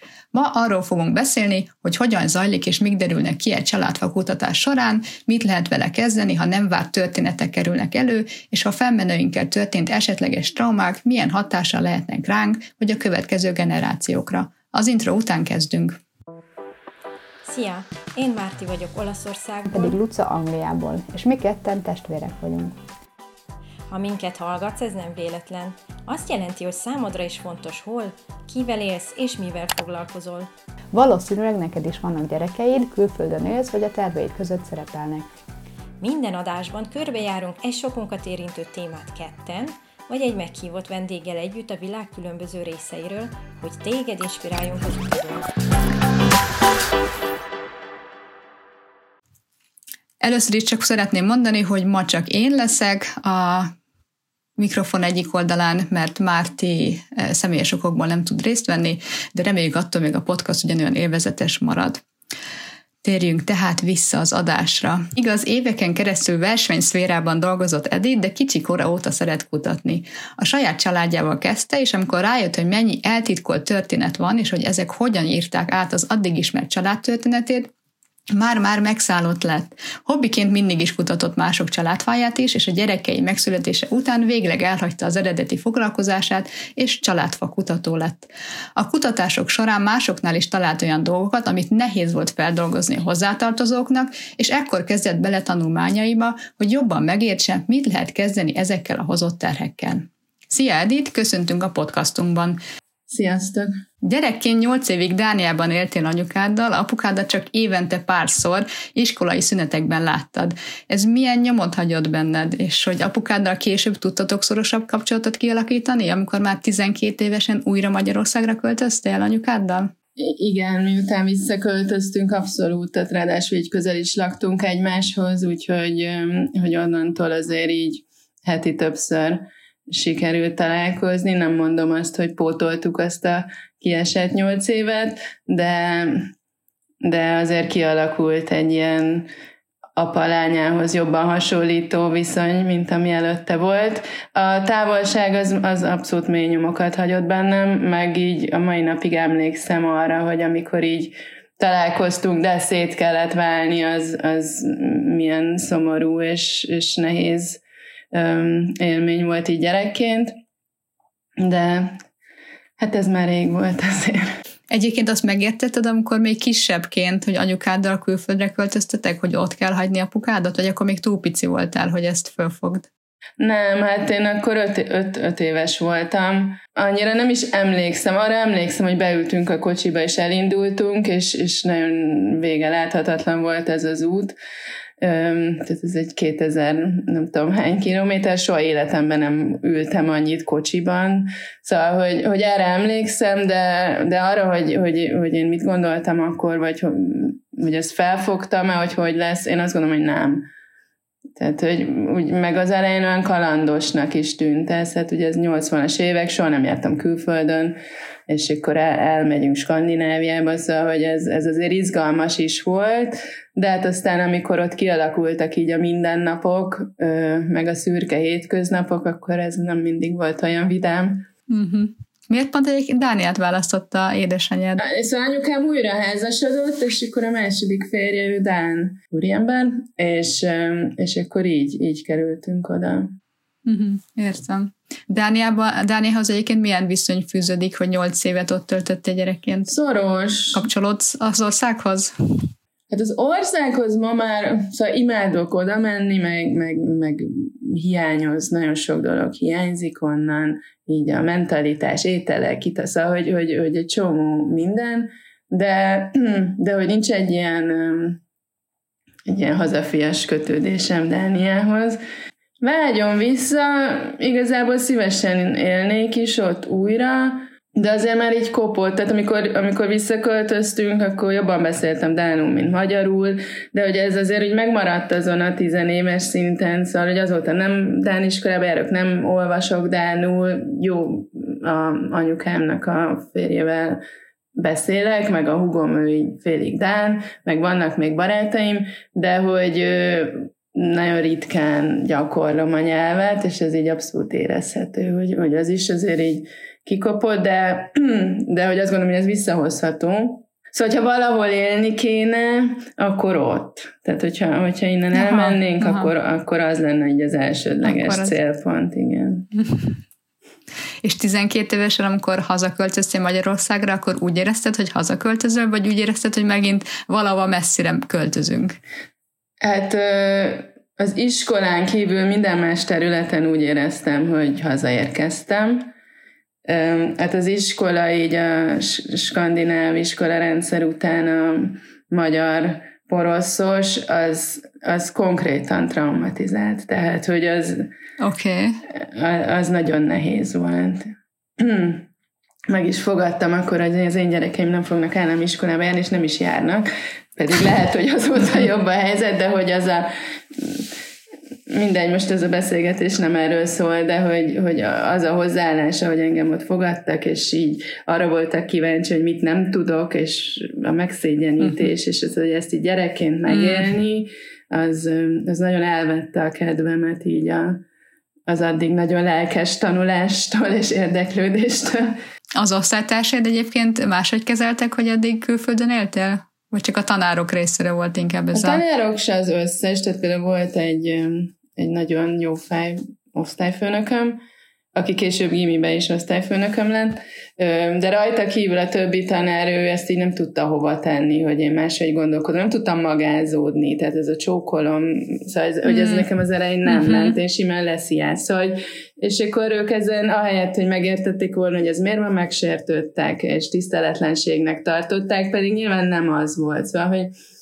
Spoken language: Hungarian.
Ma arról fogunk beszélni, hogy hogyan zajlik és mik derülnek ki egy családfa kutatás során, mit lehet vele kezdeni, ha nem várt történetek kerülnek elő, és ha felmenőinkkel történt esetleges traumák milyen hatással lehetnek ránk, vagy a következő generációkra. Az intro után kezdünk. Szia! Én Márti vagyok Olaszországból. Pedig Luca Angliából, és mi ketten testvérek vagyunk. Ha minket hallgatsz, ez nem véletlen. Azt jelenti, hogy számodra is fontos hol, kivel élsz és mivel foglalkozol. Valószínűleg neked is vannak gyerekeid, külföldön élsz, vagy a terveid között szerepelnek. Minden adásban körbejárunk egy sokunkat érintő témát ketten, vagy egy meghívott vendéggel együtt a világ különböző részeiről, hogy téged inspiráljunk az utadon. Először is csak szeretném mondani, hogy ma csak én leszek a mikrofon egyik oldalán, mert Márti eh, személyes okokból nem tud részt venni, de reméljük attól még a podcast ugyanolyan élvezetes marad. Térjünk tehát vissza az adásra. Igaz, éveken keresztül versenyszférában dolgozott Edith, de kicsi kora óta szeret kutatni. A saját családjával kezdte, és amikor rájött, hogy mennyi eltitkolt történet van, és hogy ezek hogyan írták át az addig ismert családtörténetét, már-már megszállott lett. Hobbiként mindig is kutatott mások családfáját is, és a gyerekei megszületése után végleg elhagyta az eredeti foglalkozását, és családfa kutató lett. A kutatások során másoknál is talált olyan dolgokat, amit nehéz volt feldolgozni a hozzátartozóknak, és ekkor kezdett bele tanulmányaiba, hogy jobban megértse, mit lehet kezdeni ezekkel a hozott terhekkel. Szia Edith, köszöntünk a podcastunkban. Sziasztok! Gyerekként nyolc évig Dániában éltél anyukáddal, apukádat csak évente párszor iskolai szünetekben láttad. Ez milyen nyomot hagyott benned, és hogy apukáddal később tudtatok szorosabb kapcsolatot kialakítani, amikor már 12 évesen újra Magyarországra költöztél anyukáddal? Igen, miután visszaköltöztünk, abszolút, tehát ráadásul így közel is laktunk egymáshoz, úgyhogy hogy onnantól azért így heti többször sikerült találkozni. Nem mondom azt, hogy pótoltuk azt a kiesett nyolc évet, de, de azért kialakult egy ilyen apa-lányához jobban hasonlító viszony, mint ami előtte volt. A távolság az, az abszolút mély nyomokat hagyott bennem, meg így a mai napig emlékszem arra, hogy amikor így találkoztunk, de szét kellett válni, az, az milyen szomorú és, és nehéz élmény volt így gyerekként, de hát ez már rég volt azért. Egyébként azt megértetted, amikor még kisebbként, hogy anyukáddal külföldre költöztetek, hogy ott kell hagyni apukádat, vagy akkor még túl pici voltál, hogy ezt fölfogd? Nem, hát én akkor öt, öt, öt éves voltam. Annyira nem is emlékszem. Arra emlékszem, hogy beültünk a kocsiba, és elindultunk, és, és nagyon vége láthatatlan volt ez az út tehát ez egy 2000 nem tudom hány kilométer, soha életemben nem ültem annyit kocsiban, szóval, hogy, hogy erre emlékszem, de, de arra, hogy, hogy, hogy én mit gondoltam akkor, vagy hogy, hogy ezt felfogtam-e, hogy hogy lesz, én azt gondolom, hogy nem. Tehát, hogy úgy, meg az elején olyan kalandosnak is tűnt ez, hát ugye ez 80-as évek, soha nem jártam külföldön, és akkor el, elmegyünk Skandináviába, szóval, hogy ez, ez azért izgalmas is volt, de hát aztán amikor ott kialakultak így a mindennapok, meg a szürke hétköznapok, akkor ez nem mindig volt olyan vidám. Uh-huh. Miért pont egy Dániát választotta édesanyád? Szóval anyukám újra házasodott, és akkor a második férje ő Dán úriember, és, és akkor így, így kerültünk oda. Uh-huh, értem. Dániában, Dániához egyébként milyen viszony fűződik, hogy nyolc évet ott töltötte gyerekként? Szoros. Kapcsolódsz az országhoz? Hát az országhoz ma már, szóval imádok oda menni, meg, meg, meg hiányoz, nagyon sok dolog hiányzik onnan, így a mentalitás, ételek, itt, szóval, hogy, hogy, hogy egy csomó minden, de, de hogy nincs egy ilyen, egy ilyen hazafias kötődésem Dániához. Vágyom vissza, igazából szívesen élnék is ott újra, de azért már így kopott, tehát amikor, amikor visszaköltöztünk, akkor jobban beszéltem dánul, mint magyarul, de hogy ez azért úgy megmaradt azon a tizenéves szinten, szóval hogy azóta nem dán iskolába járok, nem olvasok dánul, jó, a anyukámnak a férjével beszélek, meg a hugom ő így félig Dán, meg vannak még barátaim, de hogy nagyon ritkán gyakorlom a nyelvet, és ez így abszolút érezhető, hogy, hogy az is azért így kikopott, de, de hogy azt gondolom, hogy ez visszahozható. Szóval, ha valahol élni kéne, akkor ott. Tehát, hogyha, hogyha innen aha, elmennénk, aha. Akkor, akkor az lenne így az elsődleges az... célpont, igen. És 12 évesen, amikor hazaköltöztél Magyarországra, akkor úgy érezted, hogy hazaköltözöl, vagy úgy érezted, hogy megint valahol messzire költözünk? Hát az iskolán kívül minden más területen úgy éreztem, hogy hazaérkeztem. Hát az iskola így a skandináv iskola rendszer után a magyar poroszos, az, az konkrétan traumatizált. Tehát, hogy az, okay. az nagyon nehéz volt. Meg is fogadtam akkor, hogy az én gyerekeim nem fognak állami iskolába járni, és nem is járnak. Pedig lehet, hogy azóta jobb a helyzet, de hogy az a mindegy, most ez a beszélgetés nem erről szól, de hogy, hogy az a hozzáállása, hogy engem ott fogadtak, és így arra voltak kíváncsi, hogy mit nem tudok, és a megszégyenítés, uh-huh. és az, hogy ezt így gyerekként megélni, az, az nagyon elvette a kedvemet így a, az addig nagyon lelkes tanulástól és érdeklődéstől. Az osztálytársaid egyébként máshogy kezeltek, hogy addig külföldön éltél? Vagy csak a tanárok részére volt inkább ez a... A tanárok se az összes, tehát például volt egy, egy nagyon jó fej osztályfőnököm, aki később gimibe is osztályfőnököm lett, de rajta kívül a többi tanár, ő ezt így nem tudta hova tenni, hogy én máshogy gondolkodom, nem tudtam magázódni, tehát ez a csókolom, szóval ez, mm. hogy ez hmm. nekem az elején nem mm-hmm. ment, és simán lesz ilyen, szóval, és akkor ők ezen, ahelyett, hogy megértették volna, hogy ez miért van, megsértődtek, és tiszteletlenségnek tartották, pedig nyilván nem az volt, szóval, hogy